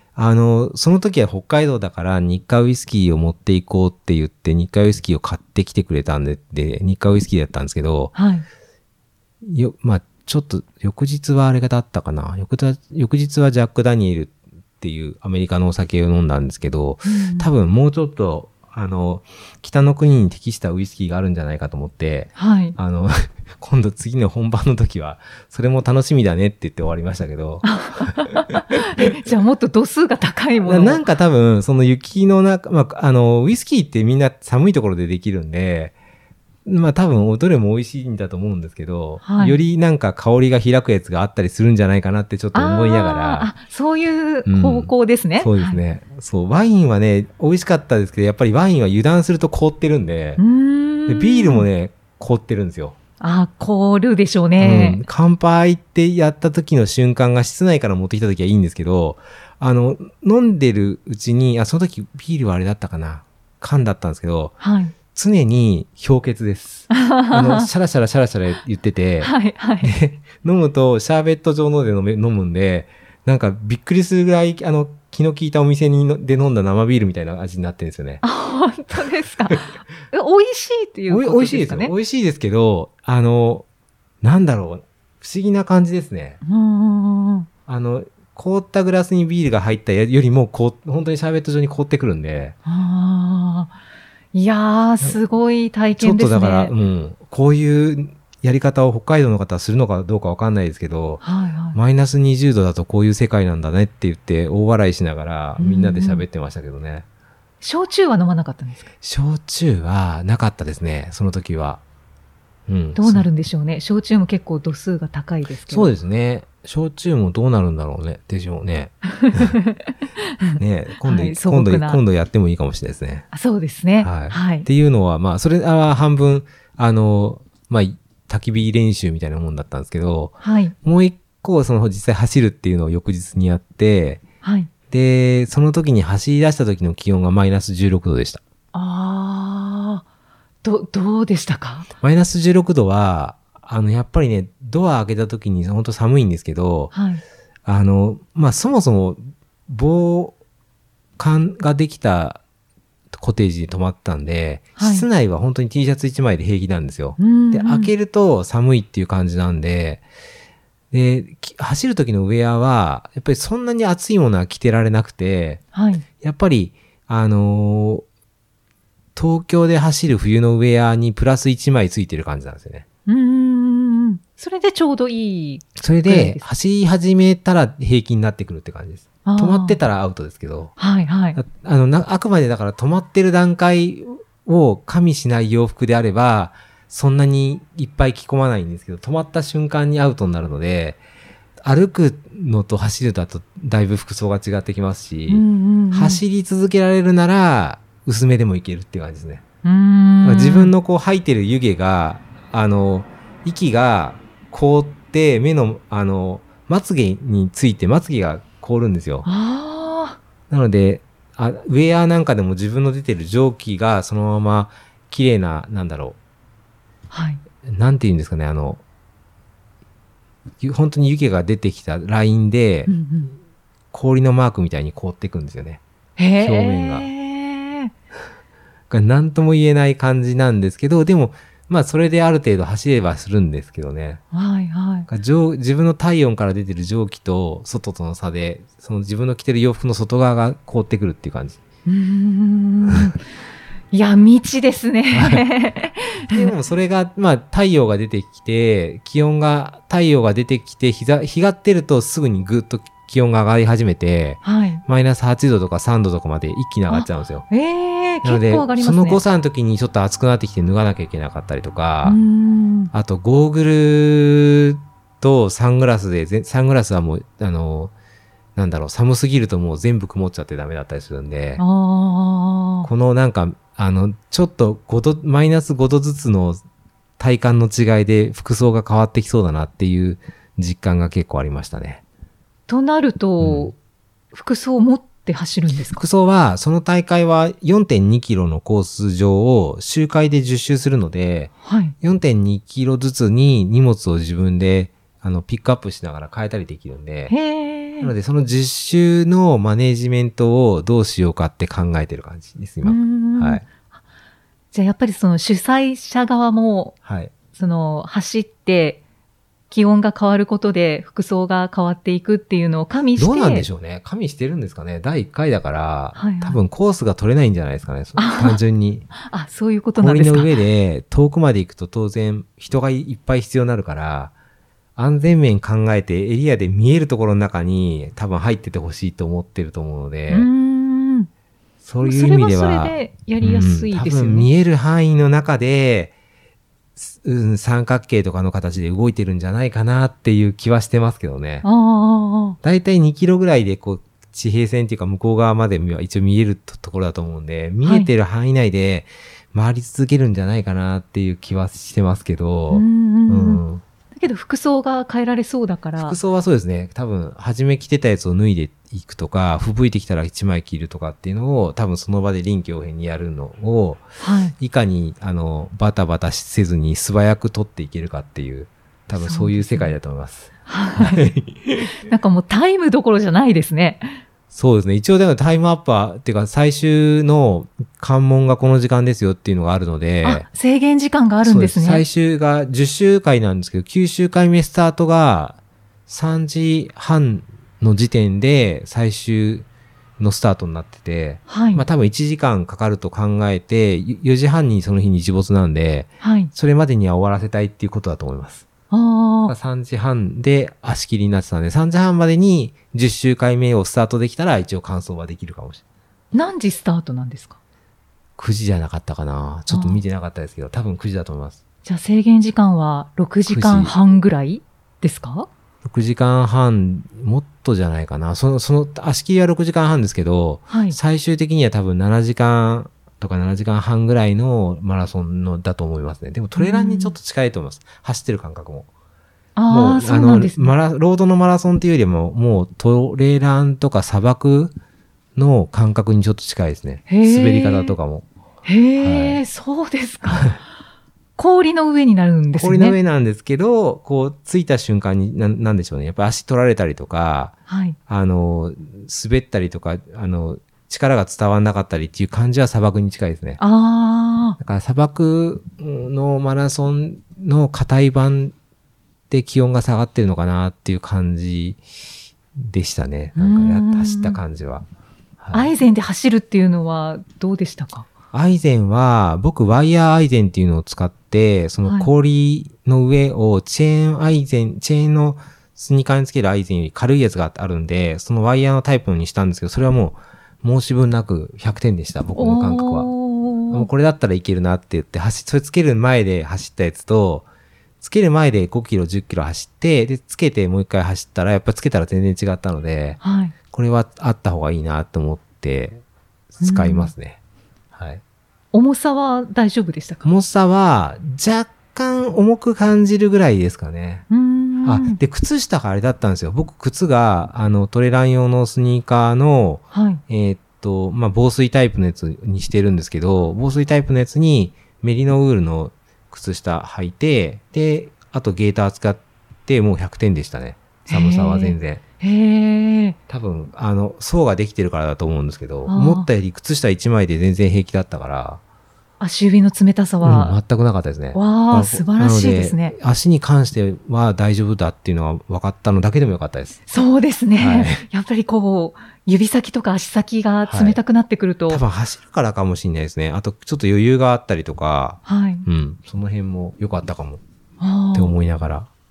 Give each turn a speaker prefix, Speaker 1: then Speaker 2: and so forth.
Speaker 1: あの、その時は北海道だから、日課ウイスキーを持っていこうって言って、日課ウイスキーを買ってきてくれたんで、で、日課ウイスキーだったんですけど、
Speaker 2: はい。
Speaker 1: よ、まあ、ちょっと、翌日はあれがだったかな。翌日は、翌日はジャック・ダニエルっていうアメリカのお酒を飲んだんですけど、
Speaker 2: うん
Speaker 1: 多分もうちょっと、あの、北の国に適したウイスキーがあるんじゃないかと思って、
Speaker 2: はい。
Speaker 1: あの、 今度次の本番の時は、それも楽しみだねって言って終わりましたけど、
Speaker 2: じゃあもっと度数が高いも
Speaker 1: な
Speaker 2: の。
Speaker 1: なんか多分、その雪の中、まあ、あの、ウイスキーってみんな寒いところでできるんで、まあ多分、どれも美味しいんだと思うんですけど、
Speaker 2: はい
Speaker 1: よりなんか香りが開くやつがあったりするんじゃないかなってちょっと思いなが
Speaker 2: あ
Speaker 1: ら、
Speaker 2: ーあそういう方向ですね。
Speaker 1: そうです
Speaker 2: はい。
Speaker 1: ね。そう、ワインはね、美味しかったですけど、やっぱりワインは油断すると凍ってるんで
Speaker 2: う、ー
Speaker 1: で
Speaker 2: ん。
Speaker 1: ビールも。ね、凍ってるんですよ。
Speaker 2: あー凍るでしょう
Speaker 1: う
Speaker 2: ね
Speaker 1: ん。乾杯ってやった時の瞬間が室内から持ってきた時はいいんですけど、あの、飲んでるうちに、あ、その時ビールはあれだったかな缶だったんですけど、
Speaker 2: はい。
Speaker 1: 常に氷結です。あ の、シャラシャラシャラシャラ言ってて、
Speaker 2: はい、 はい。
Speaker 1: 飲むとシャーベット状ので飲め飲むんで、なんかびっくりするぐらい、あの、気の利いたお店にので飲んだ生ビールみたいな味になってるんですよね。
Speaker 2: あ、本当です か。え美味しいっていう
Speaker 1: おい美
Speaker 2: こと
Speaker 1: 味
Speaker 2: で
Speaker 1: しいですす
Speaker 2: か
Speaker 1: よ。
Speaker 2: ね。
Speaker 1: 美味しいですけど、あの、なんだろう、不思議な感じですね。
Speaker 2: うんうんうんうん
Speaker 1: あの、凍ったグラスにビールが入ったよりも、こう、本当にシャーベット状に凍ってくるんで、
Speaker 2: ああ。いやー、すごい体
Speaker 1: ちょ
Speaker 2: 験
Speaker 1: っ
Speaker 2: で
Speaker 1: と
Speaker 2: すね。
Speaker 1: だから、うん、こういうやり方を北海道の方はするのかどうかわかんないですけど、
Speaker 2: はいはい。
Speaker 1: マイナス20度だとこういう世界なんだねって言って、大笑いしながら、みんなで喋ってましたけどね。
Speaker 2: 焼酎は飲まなかったんですか
Speaker 1: 焼酎はなかったですね、その時は。うん。
Speaker 2: どうなるんでしょうね。焼酎も結構度数が高いですけど。
Speaker 1: そう
Speaker 2: で
Speaker 1: ですね。焼酎もどうなるんだろうね。でしょう ね。ね今度、
Speaker 2: はい素朴
Speaker 1: 今度、
Speaker 2: な
Speaker 1: 今度やってもいいかもしれないですね。
Speaker 2: す。そうですね。
Speaker 1: はい
Speaker 2: は
Speaker 1: っ
Speaker 2: い。
Speaker 1: ていうのは、まあ、それは半分、あの、まあ、焚き火練習みたいなもんだったんですけど、
Speaker 2: はい。
Speaker 1: もう一個、その実際走るっていうのを翌日にやって、
Speaker 2: はい。
Speaker 1: で、その時に走り出した時の気温がマイナス16度でした。
Speaker 2: ああ。ど、どうでしたか
Speaker 1: マイナス16度は、あの、やっぱりね、ドア開けた時に本当寒いんですけど、
Speaker 2: はい。
Speaker 1: あの、まあ、そもそも防寒ができたコテージに泊まったんで、
Speaker 2: はい
Speaker 1: 室内は本当に T シャツ1枚で平気なんですよ。
Speaker 2: うんうん。
Speaker 1: で、開けると寒いっていう感じなんで、で、き走る時のウェアは、やっぱりそんなに暑いものは着てられなくて、
Speaker 2: はい。
Speaker 1: やっぱり、あのー東京で走る冬のウェアにプラス1枚ついてる感じなんですよね。
Speaker 2: うんうんうん。それでちょうどいい。
Speaker 1: それ
Speaker 2: ぐらい
Speaker 1: で
Speaker 2: で、す
Speaker 1: 走り始めたら平気になってくるって感じです。
Speaker 2: あー
Speaker 1: 止まって。たらアウトですけど、
Speaker 2: はいはい。
Speaker 1: ああの、なあくまでだから止まってる段階を加味しない洋服であれば、そんなにいっぱい着込まないんですけど、止まった瞬間にアウトになるので、歩くのと走るだとだいぶ服装が違ってきますし、
Speaker 2: うんうんうん
Speaker 1: 走り続けられるなら、薄めでもいけるっていう感じですね。
Speaker 2: うーん
Speaker 1: 自分のこう吐いてる湯気が、あの、息が凍って、目の、あの、まつげについて、まつげが凍るんですよ。
Speaker 2: あ
Speaker 1: なので、あウェアなんかでも自分の出てる蒸気がそのまま綺麗な、なんだろ
Speaker 2: あ、はい。
Speaker 1: う、なんて言うんですかね、あの、ゆ本当に湯気が出てきたラインで
Speaker 2: うんうん、
Speaker 1: 氷のマークみたいに凍っていくんですよね。
Speaker 2: へ
Speaker 1: 表面が
Speaker 2: 面
Speaker 1: が何とも言えない感じなんですけど、でも、まあそれである程度走ればするんですけどね。
Speaker 2: が。はいはい。
Speaker 1: が蒸自分の体温から出てる蒸気と外との差で、その自分の着てる洋服の外側が凍ってくるっていう感じ。
Speaker 2: うーん。いや、未知ですね。
Speaker 1: でもそれが、まあ太陽が出てきて、気温が、太陽が出てきて、日ざ日が出るとすぐにぐっと気温が上がり始めて、
Speaker 2: はい。
Speaker 1: マイナス8度とか3度とかまで一気に上がっちゃうんですよ。
Speaker 2: ええ
Speaker 1: なの
Speaker 2: 結
Speaker 1: で、
Speaker 2: 構上がります
Speaker 1: そ
Speaker 2: ね。
Speaker 1: の誤差の時にちょっと暑くなってきて脱がなきゃいけなかったりとか、
Speaker 2: うーん。
Speaker 1: あと、ゴーグルとサングラスで、ぜサングラスはもう、あの、なんだろう、寒すぎるともう全部曇っちゃってダメだったりするんで、
Speaker 2: ああ。
Speaker 1: このなんか、あの、ちょっと5度、マイナス5度ずつの体感の違いで服装が変わってきそうだなっていう実感が結構ありましたね。
Speaker 2: となる
Speaker 1: う
Speaker 2: と、服装を持って走るんですか
Speaker 1: 服装は、その大会は4.2キロのコース上を周回で10周するので、
Speaker 2: はい。
Speaker 1: 4.2キロずつに荷物を自分で、あの、ピックアップしながら変えたりできるんで、
Speaker 2: へえ。
Speaker 1: なので、その実習のマネジメントをどうしようかって考えてる感じです、
Speaker 2: うー
Speaker 1: 今。
Speaker 2: ん
Speaker 1: はい。
Speaker 2: じゃあやっぱりその主催者側も、
Speaker 1: はい。
Speaker 2: その走って気温が変わることで服装が変わっていくっていうのを加味して。
Speaker 1: どうなんでし
Speaker 2: ょ
Speaker 1: ょうね。加味してるんですかね。第1回だから、
Speaker 2: はいはい
Speaker 1: 多分コースが取れないんじゃないですかね。そ
Speaker 2: あ
Speaker 1: 単純 に。
Speaker 2: うあ、そういうことなんで
Speaker 1: 氷
Speaker 2: す
Speaker 1: の
Speaker 2: か。
Speaker 1: 上で遠くまで行くと当然人がいっぱい必要になるから、安全面考えてエリアで見えるところの中に多分入っててほしいと思ってると思うの
Speaker 2: う
Speaker 1: で、
Speaker 2: ーん。
Speaker 1: そういう意味で
Speaker 2: それ
Speaker 1: は。
Speaker 2: はそれでやりやすいですよ
Speaker 1: うん多分
Speaker 2: ね。
Speaker 1: 見える範囲の中で、すうん、三角形とかの形で動いてるんじゃないかなっていう気はしてますけどね。
Speaker 2: ああああ
Speaker 1: だいたい2キロぐらいでこう地平線っていうか向こう側までは一応見えるとところだと思うんで、見えてる範囲内で回り続けるんじゃないかなっていう気はしてますけ
Speaker 2: ああ。
Speaker 1: ど、
Speaker 2: うんうんうん。
Speaker 1: うん
Speaker 2: だけど服装が変えられそうだから
Speaker 1: 服。装はそうですね。多分、初め着てたやつを脱いでいくとか、吹雪いてきたら1枚着るとかっていうのを、多分その場で臨機応変にやるのを、
Speaker 2: はい。
Speaker 1: いかに、あの、バタバタせずに素早く取っていけるかっていう、多分そういう世界だと思います。
Speaker 2: はい。なんかもうタイムどころじゃないですね。
Speaker 1: そうですね。一応、でもタイムアップは、っていうか最終の関門がこの時間ですよっていうのがあるので、
Speaker 2: あ、制限時間があるんですね。
Speaker 1: そう最終が10周回なんですけど、9周回目スタートが3時半の時点で最終のスタートになってて、
Speaker 2: はい。
Speaker 1: まあ多分1時間かかると考えて、4時半にその日に日没なんで、
Speaker 2: はい。
Speaker 1: それまでには終わらせたいっていうことだと思います。
Speaker 2: ああ。
Speaker 1: 3時半で足切りになってたんで、3時半までに10周回目をスタートできたら一応完走はできるかもしれない。
Speaker 2: 何時スタートなんですか
Speaker 1: 9時じゃなかったかなちょっと見てなかったですけど、多分9時だと思います。
Speaker 2: じゃあ制限時間は6時間半ぐらいですか
Speaker 1: 6時間半、もっとじゃないかな。その、その、足切りは6時間半ですけど、
Speaker 2: はい。
Speaker 1: 最終的には多分7時間とか7時間半ぐらいのマラソンのだと思いますね。でもトレランにちょっと近いと思います。走ってる感覚も。
Speaker 2: あ
Speaker 1: も
Speaker 2: あ、そうなんですね。
Speaker 1: マラ、ロードのマラソンっていうよりも、もうトレランとか砂漠の感覚にちょっと近いですね。
Speaker 2: へー
Speaker 1: 滑り方とかも。
Speaker 2: へえ、
Speaker 1: は
Speaker 2: そうですか。氷の上になるんですね。
Speaker 1: 氷の上なんですけど、こう、着いた瞬間に、なんなんでしょうね。やっぱ足取られたりとか、
Speaker 2: はい。
Speaker 1: あの、滑ったりとか、あの、力が伝わんなかったりっていう感じは砂漠に近いですね。
Speaker 2: あ
Speaker 1: だから砂漠のマラソンの硬い版で気温が下がってるのかなっていう感じでしたね。なんか
Speaker 2: うーん
Speaker 1: や走った感じは。
Speaker 2: あ、ア
Speaker 1: はい
Speaker 2: イゼンで走るっていうのはどうでしたか
Speaker 1: アイゼンは、僕、ワイヤーアイゼンっていうのを使って、その氷の上をチェーンアイゼン、チェーンのスニーカーにつけるアイゼンより軽いやつがあるんで、そのワイヤーのタイプにしたんですけど、それはもう申し分なく100点でした、僕の感覚は。も
Speaker 2: お
Speaker 1: う
Speaker 2: ー
Speaker 1: これだったらいけるなって言って、走、それつける前で走ったやつと、つける前で5キロ、10キロ走って、で、つけてもう一回走ったら、やっぱつけたら全然違ったので、
Speaker 2: はい。
Speaker 1: これはあった方がいいなと思って、使いますね。はい。
Speaker 2: 重さは大丈夫でしたか
Speaker 1: 重さは、若干重く感じるぐらいですかね。
Speaker 2: うーん。
Speaker 1: あ、で、靴下があれだったんですよ。僕、靴が、あの、トレラン用のスニーカーの、
Speaker 2: はい。
Speaker 1: えーっと、まあ、防水タイプのやつにしてるんですけど、防水タイプのやつにメリノウールの靴下履いて、で、あとゲーター使って、もう100点でしたね。寒さは全然。
Speaker 2: へえ。
Speaker 1: 多分、あの、層ができてるからだと思うんですけど、
Speaker 2: あー
Speaker 1: 思ったより靴下1枚で全然平気だったから、
Speaker 2: 足指の冷たさ
Speaker 1: うん
Speaker 2: は。
Speaker 1: 全くなかったですね。
Speaker 2: わ
Speaker 1: ま
Speaker 2: あ、
Speaker 1: あ
Speaker 2: 素晴らしいです。
Speaker 1: な
Speaker 2: ね
Speaker 1: の。足に関しては大丈夫だっていうのは分かったのだけでもよかったです。
Speaker 2: そうですね、
Speaker 1: はい
Speaker 2: やっぱりこう、指先とか足先が冷たくなってくると。
Speaker 1: 多分走るからかもしれないですね。あと、ちょっと余裕があったりとか、
Speaker 2: はい。
Speaker 1: うん、その辺も良かったかも
Speaker 2: あ
Speaker 1: って
Speaker 2: あ
Speaker 1: 思いながら。